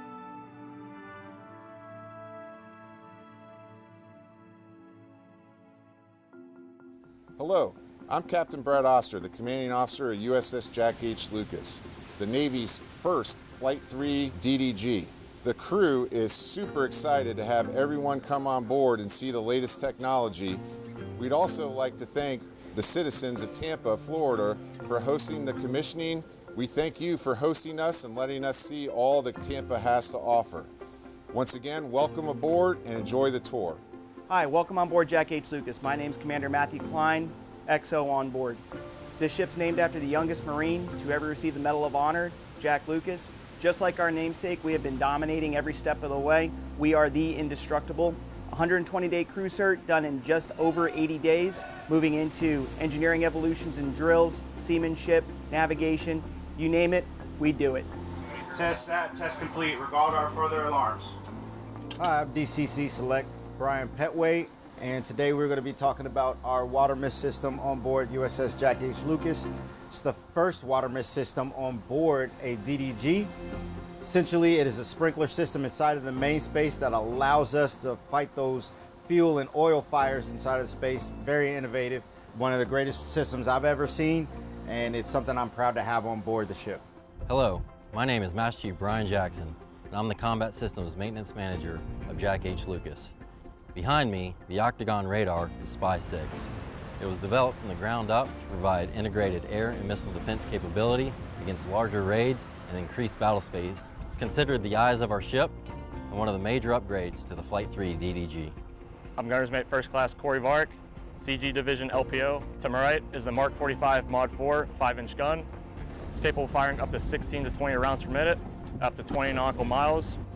I'm Captain Brad Oster, the commanding officer of USS Jack H. Lucas, the Navy's first Flight 3 DDG. The crew is super excited to have everyone come on board and see the latest technology. We'd also like to thank the citizens of Tampa, Florida, for hosting the commissioning. We thank you for hosting us and letting us see all that Tampa has to offer. Once again, welcome aboard and enjoy the tour. Hi, welcome on board Jack H. Lucas. My name is Commander Matthew Klein, XO on board. This ship's named after the youngest Marine to ever receive the Medal of Honor, Jack Lucas. Just like our namesake, we have been dominating every step of the way. We are the indestructible. 120 day crew cert done in just over 80 days, moving into engineering evolutions and drills, seamanship, navigation, you name it, we do it. Test set, test complete. Regard our further alarms. Uh, Hi, I'm DCC Select Brian Petway, and today we're going to be talking about our water mist system on board USS Jack H. Lucas. It's the first water mist system on board a DDG. Essentially, it is a sprinkler system inside of the main space that allows us to fight those fuel and oil fires inside of the space. Very innovative. One of the greatest systems I've ever seen, and it's something I'm proud to have on board the ship. Hello, my name is Master Chief Brian Jackson, and I'm the Combat Systems Maintenance Manager of Jack H. Lucas. Behind me, the Octagon radar is Spy 6. It was developed from the ground up to provide integrated air and missile defense capability against larger raids and increased battle space. It's considered the eyes of our ship and one of the major upgrades to the Flight 3 DDG. I'm Gunner's Mate First Class Corey Vark, CG Division LPO. To my right is the Mark 45 Mod 4 5-inch gun. It's capable of firing up to 16 to 20 rounds per minute, up to 20 nautical miles.